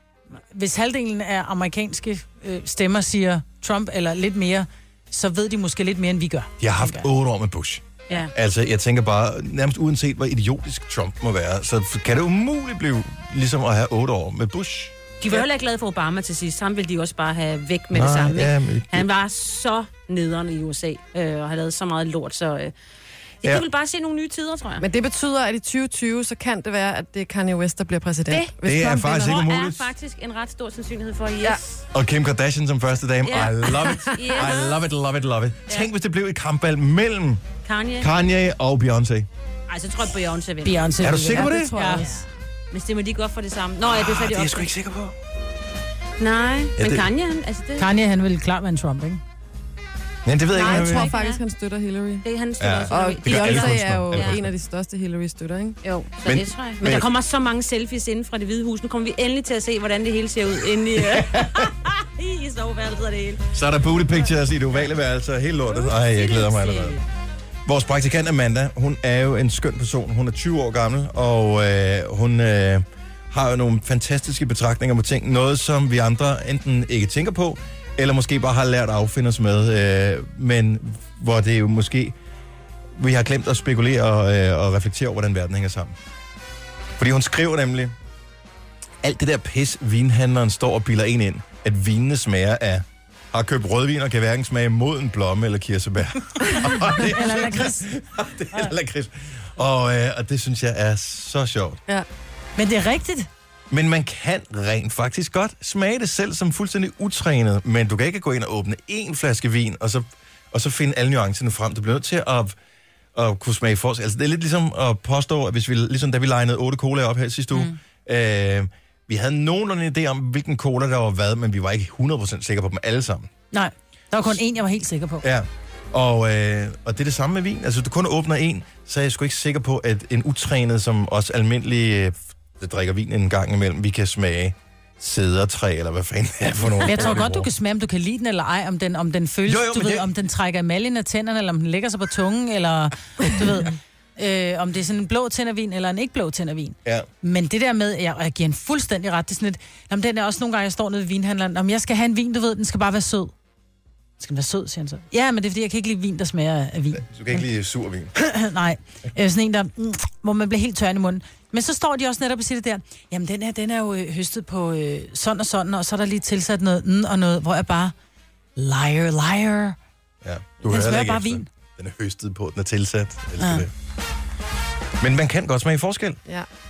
hvis halvdelen af amerikanske øh, stemmer siger Trump, eller lidt mere, så ved de måske lidt mere, end vi gør. de har haft otte år med Bush. Ja. Altså, jeg tænker bare, nærmest uanset hvor idiotisk Trump må være, så f- kan det umuligt blive ligesom at have otte år med Bush. De var heller ikke glade for Obama til sidst. Ham ville de også bare have væk med Nej, det samme. ja, ikke? men- Han var så nederen i USA, øh, og har lavet så meget lort, så... Øh, Ja. ja. vil bare se nogle nye tider, tror jeg. Men det betyder, at i 2020, så kan det være, at det er Kanye West, der bliver præsident. Det- Hvis Det er Trump faktisk vinder. ikke Der er muligt. faktisk en ret stor sandsynlighed for, yes. Ja. Ja. Og Kim Kardashian som første dame, Ja. I love it. Ja. I love it, love it, love it. Tænk, hvis det blev et kampvalg mellem Kanye. Kanye og Beyoncé. Ej, så tror jeg, Beyoncé vinder. Beyoncé. Er du sikker på Ja, det? det tror jeg også. Men stemmer de godt for det samme? Nå, ja, det er Ah, fat i op. ikke sikker på. Nej, men det- Kanye, han, altså det, Kanye, han ville klart være en Trump, ikke? Men det ved jeg Nej, ikke, jeg om tror vil. faktisk, han støtter Hillary. det han Ja. stiller også. Og under- gør alle Beyoncé er jo kunstnere. Ja. en af de største Hillary-støtter, ikke? Jo, så Men- men, det tror jeg. Men, men- men der kommer så mange selfies inden fra det hvide hus. Nu kommer vi endelig til at se, hvordan det hele ser ud inde i, øh, i soveværelset og det hele. Så er der booty pictures i det ovale værelse og hele lortet. Ej, jeg glæder mig allerede. Vores praktikant Amanda, hun er jo en skøn person. Hun er 20 år gammel, og øh, hun øh, har jo nogle fantastiske betragtninger på ting. Noget, som vi andre enten ikke tænker på, eller måske bare har lært at affinde os med. Øh, men hvor det jo måske... Vi har glemt at spekulere og, øh, og reflektere over, hvordan verden hænger sammen. Fordi hun skriver nemlig... Alt det der pis, vinhandleren står og bilder en ind, at vinene smager af har købt rødvin og kan hverken smage moden blomme eller kirsebær. Og det er Eller lakrids. det er lakrids. Og, øh, og det synes jeg er så sjovt. Ja. Men det er rigtigt. Men man kan rent faktisk godt smage det selv som fuldstændig utrænet, men du kan ikke gå ind og åbne én flaske vin, og så, og så finde alle nuancerne frem. Du bliver nødt til at, at kunne smage for Altså, det er lidt ligesom at påstå, at hvis vi, ligesom da vi legnede otte cola op her sidste uge, mm. øh, vi havde nogenlunde en idé om, hvilken cola der var hvad, men vi var ikke 100% sikre på dem alle sammen. Nej, der var kun en, jeg var helt sikker på. Ja. Og, øh, og det er det samme med vin. Altså, du kun åbner en, så er jeg sgu ikke sikker på, at en utrænet, som også almindelig øh, der drikker vin en gang imellem, vi kan smage sædertræ, eller hvad fanden det er for nogle. Men jeg tror ord, vi godt, du bruger. kan smage, om du kan lide den eller ej, om den, om den føles, Jo, jo, jo, jo, du men ved, det- det... om den trækker emaljen af tænderne, eller om den lægger sig på tungen, eller du ved, øh, om det er sådan en blå tændervin, eller en ikke blå tændervin. Ja. Men det der med, jeg, og jeg giver en fuldstændig ret, det er sådan lidt, jamen den er også nogle gange, jeg står nede ved vinhandleren, om jeg skal have en vin, du ved, den skal bare være sød. Skal den være sød, siger han så. Ja, men det er fordi, jeg kan ikke lide vin, der smager af vin. Du kan ikke lide sur vin. Nej, øh, sådan en der, mm, hvor man bliver helt tør i munden. Men så står de også netop og siger det der, jamen den her, den er jo øh, høstet på øh, sådan og sådan, og så er der lige tilsat noget mm, og noget, hvor jeg bare, liar, liar. Ja. Du Den hører smager ikke bare efter. vin. Den er høstet på, den er tilsat. Jeg elsker Ja. det. Men man kan godt smage forskel. ja.